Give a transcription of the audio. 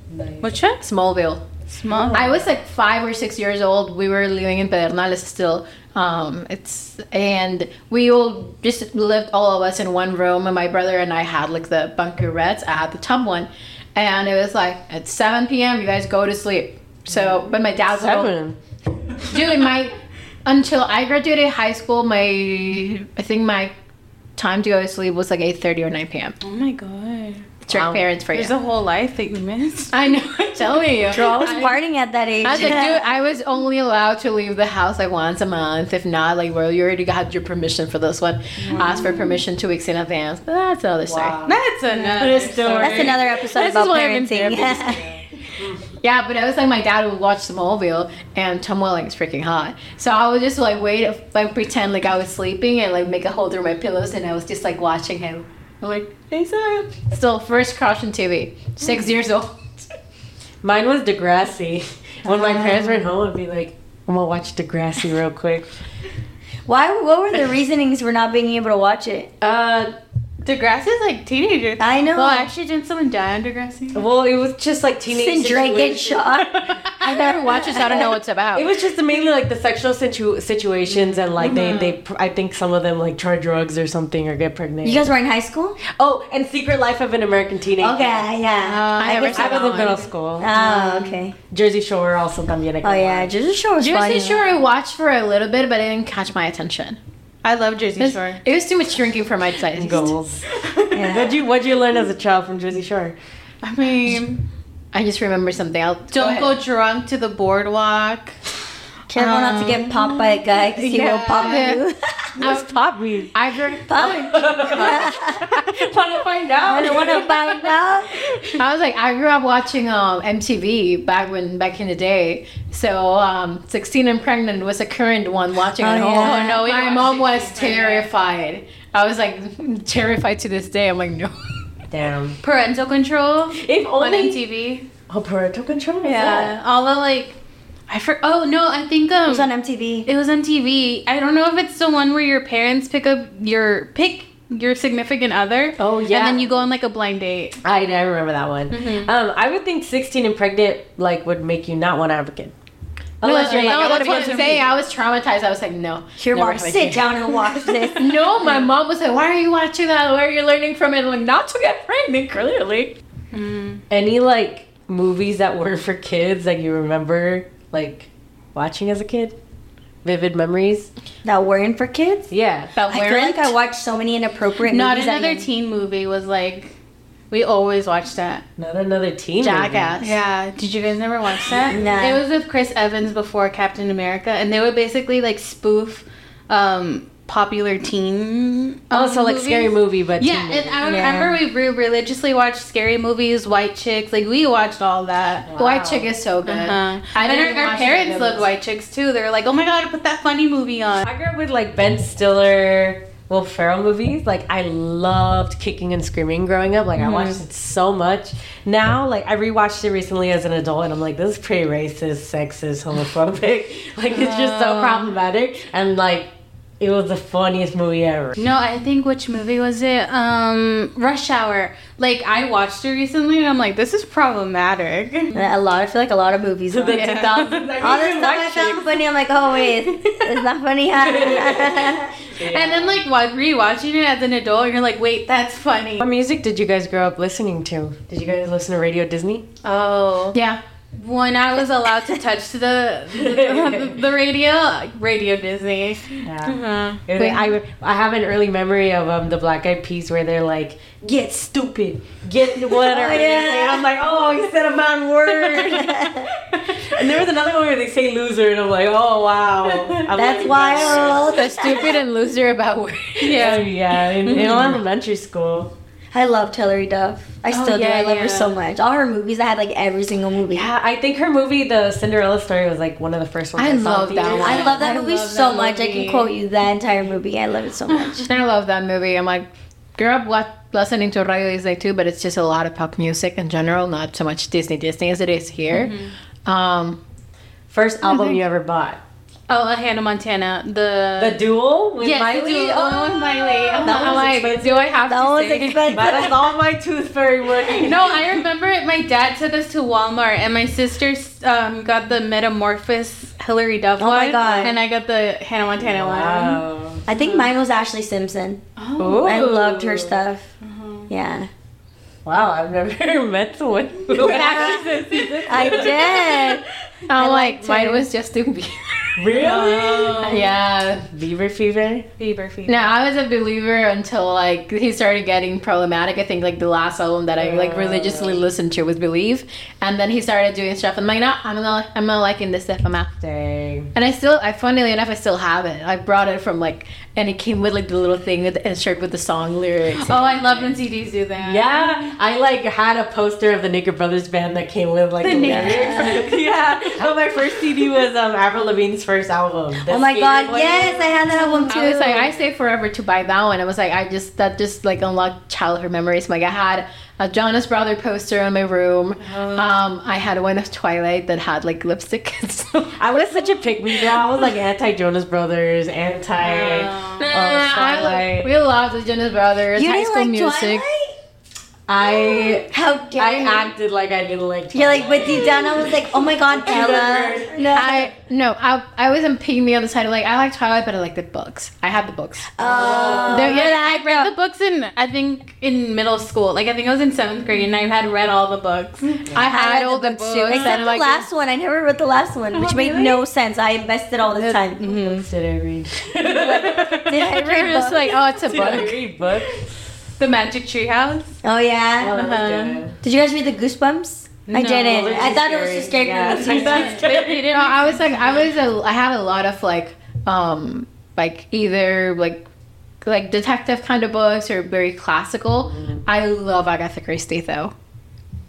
What's that? Smallville. Small. I was like five or six years old. We were living in Pedernales still. Um, it's and we all just lived all of us in one room. And my brother and I had like the bunkerettes. I had the top one, and it was like at 7 p.m. You guys go to sleep. So, but my dad's like, Seven. dude my until i graduated high school my i think my time to go to sleep was like 8.30 or 9 p.m oh my god. trick Wow. parents for you There's a whole life that you missed. i know i'm telling you I was partying at that age. I was like, dude, I was only allowed to leave the house like once a month. If not, like, well, you already got your permission for this one. Asked for permission two weeks in advance, but that's another story. That's another That's story. That's another episode This is about why I'm in parenting. Yeah, but I was like, my dad would watch Smallville, and Tom Welling is freaking hot. So I would just like wait, like pretend like I was sleeping, and like make a hole through my pillows, and I was just like watching him. I'm like, Hey, Sam. Still, first crush on TV. Six years old. Mine was Degrassi. When Ah. my parents went home, I'd be like, I'm gonna watch Degrassi real quick. Why? What were the reasonings for not being able to watch it? Uh, Degrassi is like teenagers. I know. Well, Oh, actually, didn't someone die on Degrassi? well, it was just like teenage Since Drake and situations. Shaw. I've never watched this. I don't know what's about. It was just mainly like the sexual situ- situations and like Mm-hmm. they they pr- I think some of them like try drugs or something or get pregnant. You guys were in high school? oh, and Secret Life of an American Teenager. Okay, yeah. Uh, I I never was saw that in one. middle school. Oh, okay. Jersey Shore also también. I Oh could yeah, watch. Jersey Shore was funny. Jersey Shore, I watched for a little bit, but it didn't catch my attention. I love Jersey It Shore. was too much drinking for my taste. goals. Yeah. What'd you What'd you learn as a child from Jersey Shore? I mean, I just remember something. I'll don't ahead. go drunk to the boardwalk. Careful not to um, get popped by a guy because he will yeah. pop you. What's pop me? I grew- I want to find I out. don't want to find out. I was like, I grew up watching um, MTV back when back in the day. So, um, 16 and pregnant was a current one watching at Oh, home. yeah. no, my mom was terrified. I was like terrified to this day. I'm like, no. Damn. Parental control If on only. MTV. Oh, parental control. is Yeah, all the like, I for oh no, I think um, It was on MTV. It was on TV. I don't know if it's the one where your parents pick up your pick your significant other. Oh, yeah. And then you go on like a blind date. I, Mm-hmm. I remember that one. Um, I would think 16 and pregnant like would make you not want to have a kid. No, Unless you're like, no, I wanna that's be what on TV. I'm saying. I was traumatized. I was like, no. Your never mom, having sit kids. down and watch this. No, my mom was like, why are you watching that? Where are you learning from it? I'm like, not to get pregnant, clearly. Any like movies that were for kids that you remember like watching as a kid? Vivid memories? That weren't for kids. Yeah. But I feel like I watched so many inappropriate Not movies. at another young- teen movie was like. We always watched that. Not another teen. movie. Jackass. Yeah. Did you guys never watch that? Nah. It was with Chris Evans before Captain America, and they would basically like spoof um, popular teen. Oh, so like movies. scary movie, but teen Yeah, and movie. I Yeah. remember we re- religiously watched scary movies, White Chicks. Like we watched all that. White Chick is so good. Uh-huh. I didn't And our, our watch it, parents but it loved was- White Chicks too. They were like, "Oh my god, put that funny movie on." I grew up with like Ben Stiller, Will Ferrell movies. Like I loved Kicking and Screaming growing up. Like I watched it so much. Now, like I rewatched it recently as an adult, and I'm like, this is pretty racist, sexist, homophobic. like it's just so problematic. And like it was the funniest movie ever. No, I think which movie was it? Um, Rush Hour. Like I watched it recently, and I'm like, "This is problematic." A lot. I feel like a lot of movies. The All 2000s. this stuff I found funny. I'm like, oh wait, it's not funny. huh? And then like wa- rewatching it as an adult, you're like, "Wait, that's funny." What music did you guys grow up listening to? Did you guys listen to Radio Disney? Oh, Yeah. when I was allowed to touch the the, the, radio, Radio Disney. Yeah. Uh-huh. It was- I, I have an early memory of um, the Black Eyed Peas where they're like, get stupid, get whatever. Oh, yeah. And I'm like, oh, you said a bad word. and there was another one where they say loser, and I'm like, oh, wow. I That's like wild. The stupid and loser about where. that. Yeah, yeah, in, in elementary school. I loved Hilary Duff. I still do. yeah, I love her yeah. so much. All her movies, I had like every single movie. Yeah, I think her movie, The Cinderella Story, was like one of the first ones. I saw in love that theaters. one. I love that I movie love so that much. I movie. can quote you that entire movie. I love it so much. I love that movie. I'm like, grew up what, listening to Radio Disney too, but it's just a lot of pop music in general, not so much Disney Disney as it is here. Um, First album you ever bought. Oh, Hannah Montana. The The Duel with Yes, The Miley. Duel, oh, with Miley. That I'm was like, expensive. do I have That to was say? expensive. That is all my tooth fairy money. No, I remember it. My dad took us to Walmart, and my sister um, got the Metamorphosis Hillary Duff Oh my one, God. and I got the Hannah Montana one. Wow. I think mine was Ashley Simpson. Oh. I Ooh. loved her stuff. Yeah. Wow, I've never met someone who actually says she's a- I did. I'm like, mine was Justin Bieber. Really? yeah. Beaver fever? Bieber fever. No, I was a believer until like he started getting problematic. I think like the last album that I like religiously listened to was Believe, and then he started doing stuff. I'm like, no, I'm not, I'm not liking this stuff. I'm out. Dang. And I still, I funnily enough, I still have it. I brought it from like, and it came with like the little thing with the insert with the song lyrics. Oh, I loved when CDs do that. Yeah, I like had a poster of the Nickel Brothers band that came with like the, lyrics. yeah. Oh, my first CD was um Avril Lavigne's first album. The Oh my skater god, one. yes, I had that album too. I was like, I saved forever to buy that one. I was like, I just that just like unlocked childhood memories. Like I had a Jonas Brother poster in my room. Um, I had one of Twilight that had like lipstick. and stuff. I was such a pick me girl. I was like anti Jonas Brothers, anti. uh, Nah, Twilight. I, Oh, we loved the Jonas Brothers, you High didn't School like Music. Twilight? I How dare I you? acted like I didn't like. You're like, but deep down, I was like, oh my god, Ella. No. I no, I I was in pygmy on the side of like I like Twilight, but I like the books. I had the books. oh. They're- yeah, I read the books in I think in middle school. Like I think I was in seventh grade, and I had read all the books. I I had read all the books. books too, except and, the like, Oh, last one. I never read the last one, which made no sense. I invested all this time. Did Books did I read? I I read was books? like, oh, it's a did I book. read books? The Magic Tree House. Oh yeah. Oh, that was Uh-huh. good. Did you guys read the Goosebumps? I didn't. they're I too thought it was just scary. Yeah, movies. I thought it's scary. You know, I was like, I was a, I had a lot of like, um, like either like, like detective kind of books or very classical. I love Agatha Christie though.